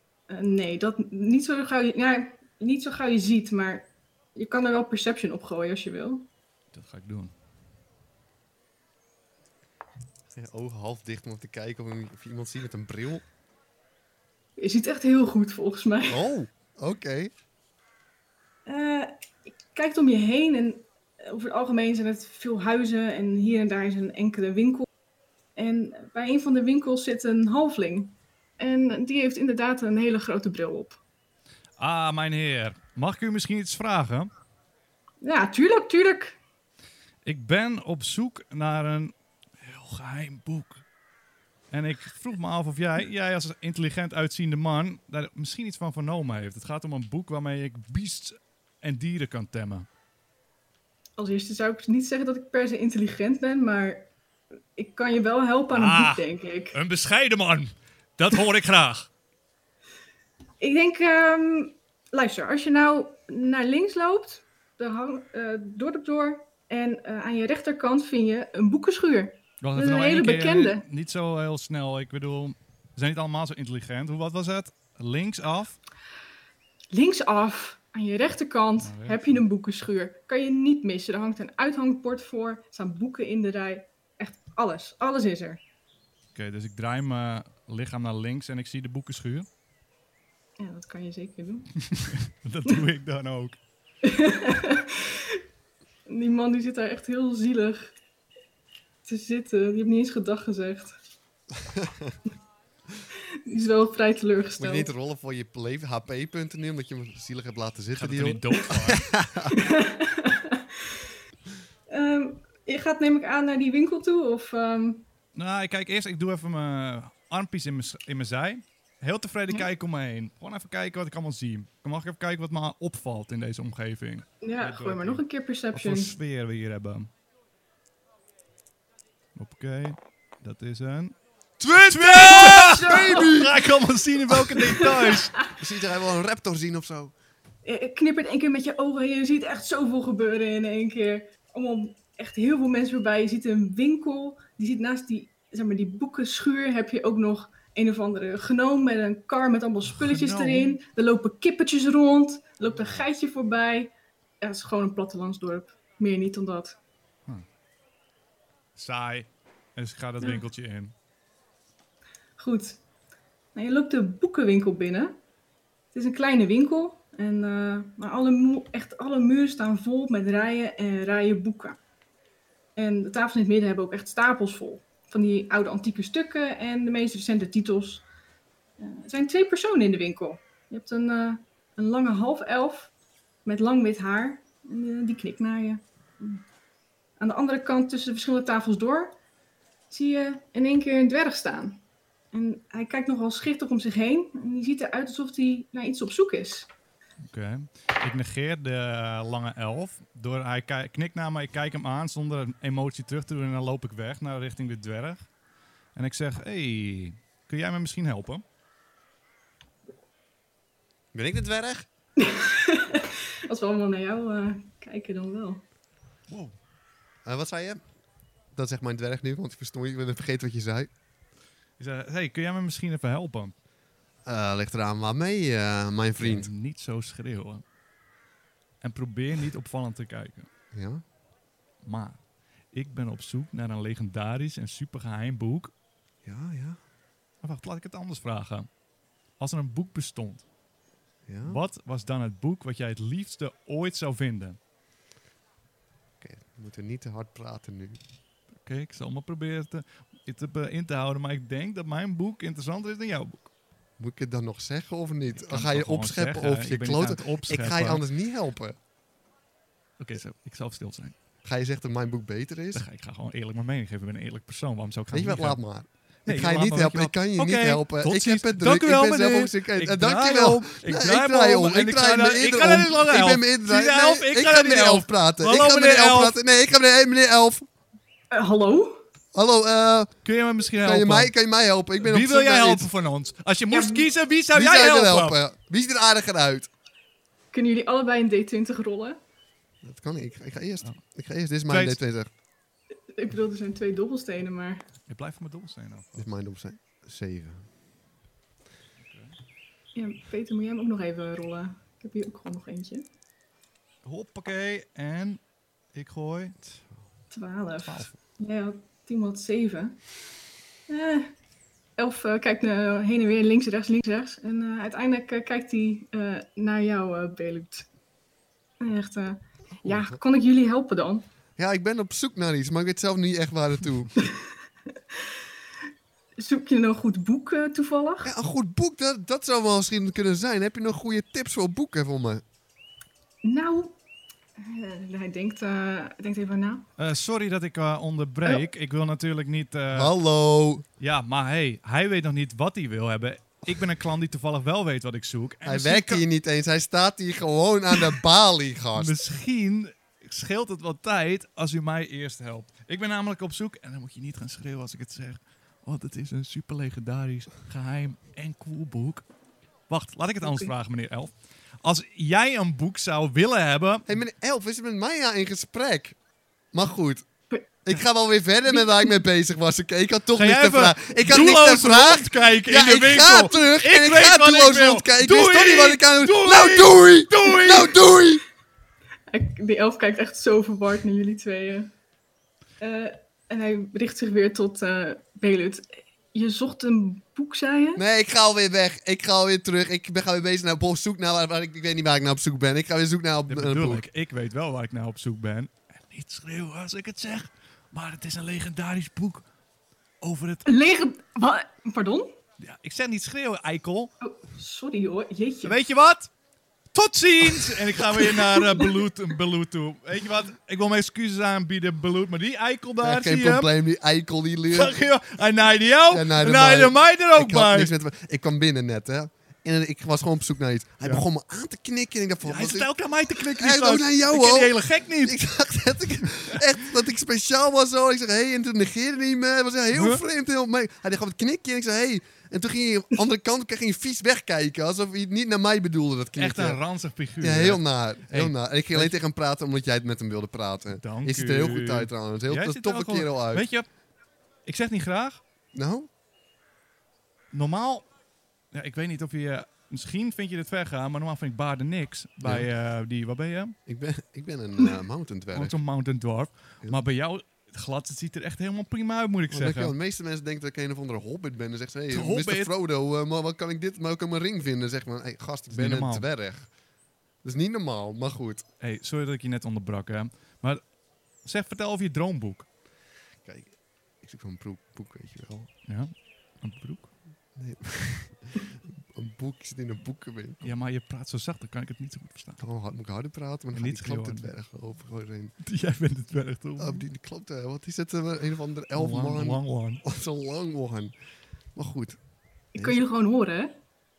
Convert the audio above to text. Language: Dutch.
Eh, nee, dat niet zo gauw je, ja, niet zo gauw je ziet, maar je kan er wel perception op gooien als je wil. Dat ga ik doen. Zijn Eh, ogen half dicht om te kijken of, of je iemand ziet met een bril. Je ziet echt heel goed volgens mij. Oh, oké. Eh, je kijkt om je heen en eh, over het algemeen zijn het veel huizen en hier en daar is een enkele winkel. En bij een van de winkels zit een halfling. En die heeft inderdaad een hele grote bril op. Ah, mijn heer. Mag ik u misschien iets vragen? Ja, tuurlijk, tuurlijk. Ik ben op zoek naar een heel geheim boek. En ik vroeg me af of jij, jij als intelligent uitziende man, daar misschien iets van vernomen heeft. Het gaat om een boek waarmee ik beasts en dieren kan temmen. Als eerste zou ik niet zeggen dat ik per se intelligent ben, maar ik kan je wel helpen aan een Ah. boek, denk ik. Een bescheiden man. Dat hoor ik graag. Ik denk, ehm, luister, als je nou naar links loopt, de hang, eh, door de door, en eh, aan je rechterkant vind je een boekenschuur. Wacht, Dat even is nog een één hele keer. eh, bekende. Niet zo heel snel. Ik bedoel, ze zijn niet allemaal zo intelligent. Hoe, wat was het? Linksaf. Linksaf, aan je rechterkant, Naar Nou, rechts. heb je een boekenschuur. Kan je niet missen. Er hangt een uithangbord voor, er staan boeken in de rij. Echt alles, alles is er. Oké, dus ik draai mijn lichaam naar links en ik zie de boekenschuur. Ja, dat kan je zeker doen. Dat doe ik dan ook. Die man die zit daar echt heel zielig te zitten. Die heeft niet eens gedag gezegd. die is wel vrij Moet teleurgesteld. je niet rollen voor je leven- HP-punten nu, omdat je hem zielig hebt laten Gaat zitten. het er Die niet dood van? Ehm, je gaat neem ik aan naar die winkel toe of... ehm, nou, ik kijk eerst. Ik doe even mijn armpjes in mijn, s- in mijn zij. Heel tevreden Ja. kijken om me heen. Gewoon even kijken wat ik allemaal zie. Mag ik even kijken wat me opvalt in deze omgeving? ja, Weet gooi welke. maar nog een keer Wat voor perception. sfeer we hier hebben. Oké, dat is een 20! Baby! Ga ik allemaal zien in welke details. Ziet er hij wel een raptor zien of zo? Eh, Knippert één keer met je ogen en je ziet echt zoveel gebeuren in één keer. Allemaal echt heel veel mensen voorbij. Je ziet een winkel, die ziet naast die, zeg maar, die boekenschuur heb je ook nog een of andere genoom met een kar met allemaal spulletjes Genoom? erin. Er lopen kippetjes rond, er loopt een geitje voorbij. Ja, het is gewoon een plattelandsdorp. Meer niet dan dat. Saai. Dus ik ga dat Ja. winkeltje in. Goed. Nou, je loopt de boekenwinkel binnen. Het is een kleine winkel. En, eh, maar alle, mu- echt alle muren staan vol met rijen en rijen boeken. En de tafels in het midden hebben ook echt stapels vol. Van die oude antieke stukken en de meest recente titels. Eh, er zijn twee personen in de winkel. Je hebt een, eh, een lange half elf met lang wit haar. En, eh, die knikt naar je. Aan de andere kant tussen de verschillende tafels door... zie je in één keer een dwerg staan. En hij kijkt nogal schichtig om zich heen. En die ziet eruit alsof hij naar iets op zoek is. Oké. Ik negeer de eh, lange elf. Door, hij ki- knikt naar me, ik kijk hem aan zonder een emotie terug te doen. En dan loop ik weg naar richting de dwerg. En ik zeg, hey, kun jij me misschien helpen? Ben ik de dwerg? Als we allemaal naar jou eh, kijken, dan wel. Eh, wat zei je? Dat zegt mijn dwerg nu, want ik verstond ik ben vergeten wat je zei. Ik zeg, hey, kun jij me misschien even helpen? Eh, ligt eraan waarmee, eh, mijn vriend. En niet zo schreeuwen. En probeer niet opvallend te kijken. Ja? Maar ik ben op zoek naar een legendarisch en supergeheim boek. Ja, ja. Maar wacht, laat ik het anders vragen. Als er een boek bestond, ja. wat was dan het boek wat jij het liefste ooit zou vinden? Oké, we moeten niet te hard praten nu. Oké, ik zal maar proberen te, het te be- in te houden, maar ik denk dat mijn boek interessanter is dan jouw boek. Moet ik het dan nog zeggen of niet? Ik kan Dan ga het je toch gewoon opscheppen zeggen, of ik je ben niet aan kloten. het Ik opscheppen. ga je anders niet helpen. Oké, zo, ik zal stil zijn. Ga je zeggen dat mijn boek beter is? Dan ga ik ga gewoon eerlijk mijn mening geven. Ik ben een eerlijk persoon. Waarom zou ik gaan Weet je wat, laat liegen? maar. Nee, ik ga je laat niet maar, helpen, weet ik je kan je wel. niet Oké, helpen. tot Ik heb ziens. het druk, Dank u ik wel, ben zelf meneer. ook ziek. Ik Eh, draai Dankjewel. om. Ik Nee, draai me om en Ik ik draai ga me naar- ik eerder ga naar die om. lange Ik elf. ben me eerder Zie je elf? Ik ga met naar meneer die elf. elf praten. Ik Hallo, ga met meneer meneer elf elf. praten. Nee, ik ga met hey, meneer elf. Eh, hallo? Hallo, eh, Kun je me misschien helpen? kan je mij- kan je mij helpen? Ik ben wie op wil zoek jij naar helpen iets. van ons? Als je moest Ja, kiezen, wie zou Wie jij zou je helpen? Wie ziet er aardiger uit? Kunnen jullie allebei een D20 rollen? Dat kan ik. Ik ga eerst. Ik ga eerst. Dit is mijn Tweet. D20. Ik bedoel, er zijn twee dobbelstenen, maar... Ik blijf van mijn dobbelsteen af. Dit is mijn op zijn. 7. Ja, Peter, moet jij hem ook nog even rollen? Ik heb hier ook gewoon nog eentje. Hoppakee. En ik gooi... 12. Twaalf. Jij had 10 had 7. Eh, elf eh, kijkt eh, heen en weer, links, rechts, links, rechts. En eh, uiteindelijk eh, kijkt hij eh, naar jou, eh Belut. En Echt, eh, ja, kan ik jullie helpen dan? Ja, ik ben op zoek naar iets, maar ik weet zelf niet echt waar naartoe. Zoek je een goed boek eh, toevallig? Ja, een goed boek, dat, dat zou wel misschien kunnen zijn. Heb je nog goede tips voor boeken voor me? Nou, eh, hij denkt, eh, hij denkt even na. Eh, sorry dat ik eh, onderbreek. Ik wil natuurlijk niet... eh, Hallo. ja, maar hey, hij weet nog niet wat hij wil hebben. Ik ben een klant die toevallig wel weet wat ik zoek. En Hij misschien werkt kan- hier niet eens. Hij staat hier gewoon aan de balie, gast. Misschien scheelt het wat tijd als u mij eerst helpt. Ik ben namelijk op zoek, en dan moet je niet gaan schreeuwen als ik het zeg. Want het is een super legendarisch, geheim en cool boek. Wacht, laat ik het anders Oké. vragen, meneer Elf. Als jij een boek zou willen hebben. Hé, hey, meneer Elf is met mij ja in gesprek. Maar goed. Pe- Ik ga wel weer verder met waar ik mee bezig was. Oké, ik had toch Ga niks jij te even vragen. Ik had niks te doelloos vragen. rondkijken Ja, in de ik winkel. ga terug Ik en ik weet ga wat ik doelloos wil. rondkijken. Ik wist Doei. toch niet wat ik aan het Doei. Nou, doei! Doei. Nou, doei! Hij- Die elf kijkt echt zo verward naar jullie tweeën. Eh, en hij richt zich weer tot eh Belut. Je zocht een boek, zei je? Nee, ik ga alweer weg. Ik ga alweer terug. Ik ben ga weer bezig naar op zoek naar waar, waar ik... Ik weet niet waar ik naar op zoek ben. Ik ga weer zoek naar op, Dit naar een bedoel boek. ik. Ik weet wel waar ik naar op zoek ben. En niet schreeuwen als ik het zeg. Maar het is een legendarisch boek. Over het. Een lege... Wa- Pardon? Ja, ik zeg niet schreeuwen, eikel. Oh, sorry hoor, jeetje. Weet je wat? Tot ziens! En ik ga weer naar eh, Beloet, Beloet toe. Weet je wat? Ik wil mijn excuses aanbieden, Beloet. Maar die eikel daar, Ja, geen Ah, zie je hem? probleem, die eikel die leert. Zag je hem? Hij naaide jou, Ja, en naaide naaide mij er ook Ik had bij. niks met... Ik kwam binnen net, hè. En ik was gewoon op zoek naar iets. Hij Ja. begon me aan te knikken. En ik dacht van, Hij wat zit is- elke aan mij te knikken. Hij die is ook gast. naar jou, Ik ken die hoor. hele gek niet. Ik dacht dat ik, echt, dat ik speciaal was zo. Ik zeg, hey, en toen negeerde hij me. Het was heel Huh? vreemd. Heel, mee. hij deed gewoon het knikje en ik zei, hey. En toen ging hij de andere kant ging hij vies wegkijken. Alsof hij het niet naar mij bedoelde, dat Echt knikje. een ranzig figuur. ja, hè? heel naar. Heel Hey, naar. En ik ging alleen tegen hem praten omdat jij het met hem wilde praten. Dank je ziet er heel u. goed uit trouwens. Heel, Jij dat is een ziet er toffe ook wel- kerel uit. Weet je, ik zeg niet graag. Nou? Normaal, ja, ik weet niet of je, eh, misschien vind je dit ver gaan, maar normaal vind ik baarden niks. Bij eh, die, waar ben je? Ik ben, ik ben een eh mountain dwerg. Mountain, Mountain Dwarf. Ja. Maar bij jou, het glad, het ziet er echt helemaal prima uit, moet ik Want weet je wel, zeggen. de meeste mensen denken dat ik een of andere hobbit ben. En zeggen ze, De hey, Mr. hobbit? Frodo, eh, maar wat kan ik dit, maar ook aan mijn ring vinden? Zeg maar, hey, gast, ik is niet ben een normaal. dwerg. Dat is niet normaal, maar goed. Hey, sorry dat ik je net onderbrak, hè. Maar zeg, vertel over je droomboek. Kijk, ik zoek zo'n broek, boek, weet je wel. Ja, een broek. Een boek, ik zit in een boekenwinkel. Ja, maar je praat zo zacht, dan kan ik het niet zo goed verstaan. Oh, hard, moet ik harder praten, maar En dan niet gaat die klote schreeuwen. dwerg over. Gooi erin. Jij bent het werk, toch? Oh, die, die klote, wat is het? eh, Een of ander elf Lang, man. lang, lang. Wat een lang one. Maar goed. Ik kan jullie gewoon horen, hè?